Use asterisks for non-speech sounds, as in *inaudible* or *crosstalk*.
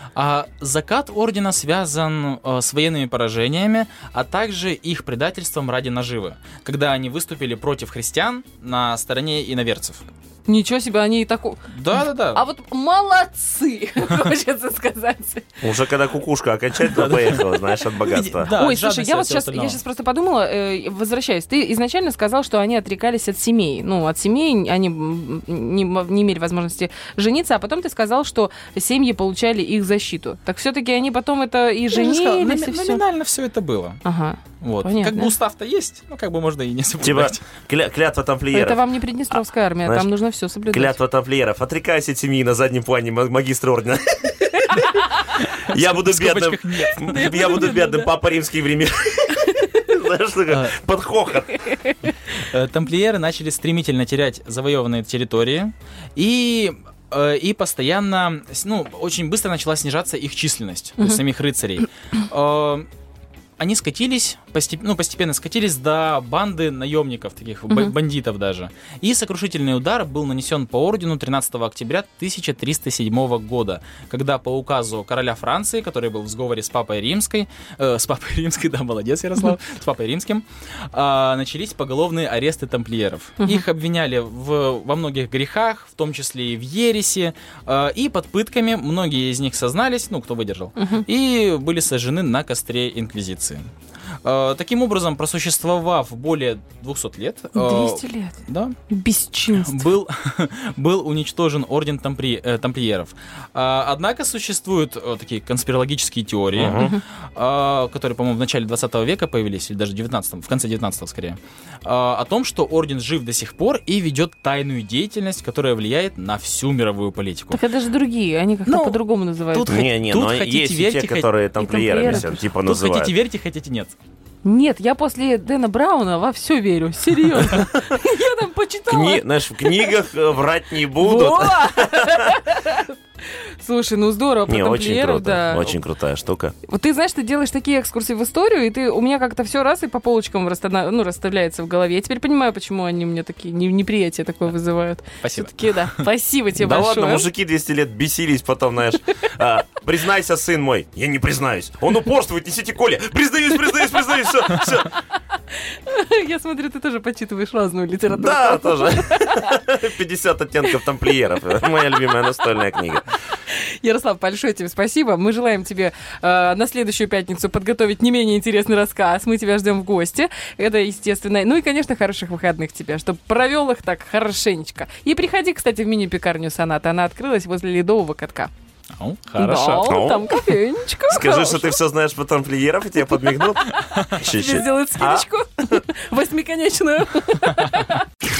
А закат ордена связан э, с военными поражениями, а также их предательством ради наживы, когда они выступили против христиан на стороне иноверцев. Ничего себе, они и такой... Да-да-да. А вот молодцы, *laughs* хочется сказать. Уже когда кукушка окончательно поехала, знаешь, от богатства. Да, Ой, от слушай, жадности я и вот всего сейчас, я остального. сейчас просто подумала, э, возвращаюсь. Ты изначально сказал, что они отрекались от семей. Ну, от семей они м, не, м- не имели возможности жениться, а потом ты сказал, что семьи получали их защиту. Так все-таки они потом это и Я же сказал, женились, номи- и все. номинально все это было. Ага. Вот. Понятно. Как бы устав-то есть, ну как бы можно и не Типа соблюдать. кля- клятва тамплиеров. Это вам не Приднестровская армия, знаешь, там нужно все соблюдать. Клятва тамплиеров. Отрекаюсь от семьи на заднем плане ма- магистра ордена. Я буду В бедным. скобочках нет. Я буду бедным, папа римские времена. Знаешь, такой под хохот. Э, Тамплиеры начали стремительно терять завоеванные территории и э, и постоянно, с- ну, очень быстро начала снижаться их численность, то есть самих рыцарей. Э, Они скатились, постеп- ну, постепенно скатились до банды наемников, таких ба- Мгм. бандитов даже. И сокрушительный удар был нанесен по ордену 13 октября 1307 года, когда по указу короля Франции, который был в сговоре с папой Римской, э, с папой *laughs* Римской, да, молодец, *laughs* Ярослав, с папой Римским, а, начались поголовные аресты тамплиеров. Мгм. Их обвиняли в, во многих грехах, в том числе и в ереси, э, и под пытками многие из них сознались, ну, кто выдержал, и были сожжены на костре Инквизиции. Э, Таким образом, просуществовав более 200 лет, Ну, э, 200 лет. да, Бесчинство. был, *laughs* был уничтожен орден тампри- э, тамплиеров. А, однако существуют э, такие конспирологические теории, Мгм. а, которые, по-моему, в начале 20 века появились, или даже 19 в конце 19 скорее, а, о том, что орден жив до сих пор и ведет тайную деятельность, которая влияет на всю мировую политику. *laughs* Так это же другие, они как-то Ну, по-другу называют. *laughs* тут- Не, не, Тут но хотите есть и верьте, те, хоть- которые тамплиерами тамплиеров. себя типа Тут называют. хотите верьте, хотите нет. Нет, я после Дэна Брауна во все верю, серьезно. *laughs* Я там почитала. Кни- Знаешь, в книгах э, врать не будут. Во! *laughs* Слушай, ну здорово, про *laughs* Не, очень тамплиеров, круто. да. Очень крутая штука. Вот ты знаешь, ты делаешь такие экскурсии в историю, и ты у меня как-то все раз и по полочкам расстана- ну, расставляется в голове. Я теперь понимаю, почему они мне такие не- неприятие такое вызывают. Спасибо. Все-таки да. Спасибо тебе Да большое. ладно, мужики 200 лет бесились потом, знаешь. а, Признайся, сын мой. Я не признаюсь. Он упорствует, несите Коля. Признаюсь, признаюсь, признаюсь. Все, все. *laughs* Я смотрю, ты тоже почитываешь разную литературу. Да, тоже. *laughs* 50 оттенков тамплиеров. Моя любимая *laughs* настольная книга. Ярослав, большое тебе спасибо. Мы желаем тебе э, на следующую пятницу подготовить не менее интересный рассказ. Мы тебя ждем в гости. Это естественно. Ну и, конечно, хороших выходных тебе, чтобы провел их так хорошенечко. И приходи, кстати, в мини-пекарню Соната. Она открылась возле ледового катка. Ау, хорошо. Да, О. там кофейничка. Ну. Скажи, что хорошая. ты все знаешь про тамплиеров, и тебе подмигнут. *laughs* Тебе Чище. сделают скидочку А? *laughs* восьмиконечную.